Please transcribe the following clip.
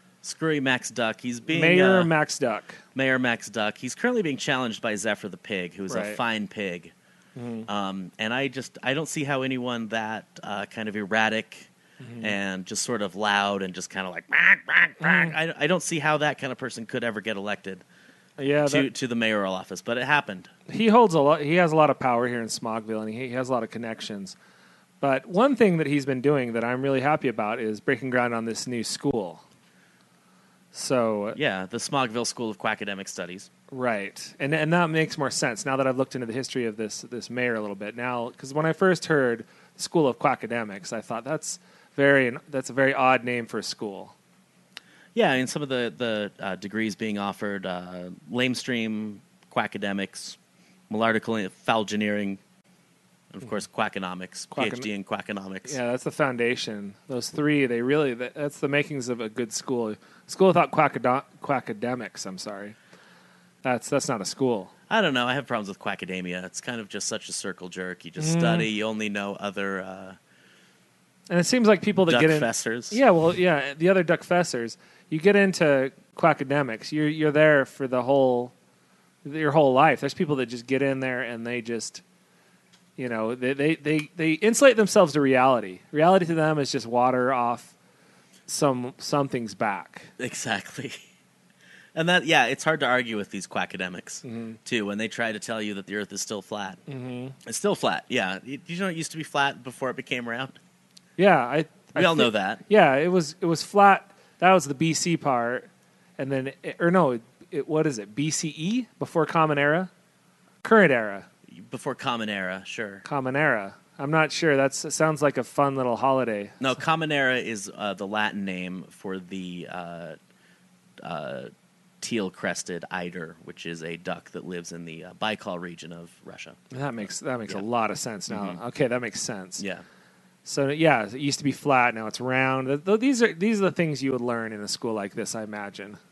Screwy Max Duck. He's being Mayor uh, Max Duck. Mayor Max Duck. He's currently being challenged by Zephyr the pig, who's a Right. Mm-hmm. fine pig. Um, and I just I don't see how anyone that uh, kind of erratic Mm-hmm. and just sort of loud and just kind of like "Bark, bark, bark," Mm. I, I don't see how that kind of person could ever get elected Yeah, to that, to the mayoral office. But it happened. he holds a lot. He has a lot of power here in Smogville, and he, he has a lot of connections. But one thing that he's been doing that I'm really happy about is breaking ground on this new school. So uh, Yeah, the Smogville School of Quackademic Studies. Right, and and that makes more sense now that I've looked into the history of this this mayor a little bit now. Because when I first heard School of Quackademics, I thought that's very that's a very odd name for a school. Yeah, and some of the the uh, degrees being offered: uh, lamestream, quackademics, malartical falconeering, and of course quackonomics, Quackono- PhD in quackonomics. Yeah, that's the foundation. Those three, they really that- that's the makings of a good school. School without quackado- quackademics. I'm sorry, that's that's not a school. I don't know. I have problems with quackademia. It's kind of just such a circle jerk. You Mm. just study. You only know other uh, And it seems like people that duck get in, festers. Yeah, well, yeah. The other duck fessers, you get into quackademics. You're you're there for the whole your whole life. There's people that just get in there and they just, you know, they they they, they insulate themselves to reality. Reality to them is just water off some something's back. exactly. And that, yeah, it's hard to argue with these quackademics Mm-hmm. too when they try to tell you that the Earth is still flat. Mm-hmm. It's still flat. Yeah, you, you know it used to be flat before it became round. Yeah, I. We I all know thi- that. Yeah, it was it was flat. That was the BC part, and then it, or no, it, it, what is it? BCE before Common Era, current era. Before Common Era, sure. Common Era. I'm not sure. That sounds like a fun little holiday. No, Common Era is uh, the Latin name for the uh, uh, teal crested eider, which is a duck that lives in the uh, Baikal region of Russia. That makes that makes Yeah. Mm-hmm. a lot of sense now. Okay, that makes sense. Yeah. So yeah, it used to be flat. Now it's round. Th- th- These are these are the things you would learn in a school like this, I imagine.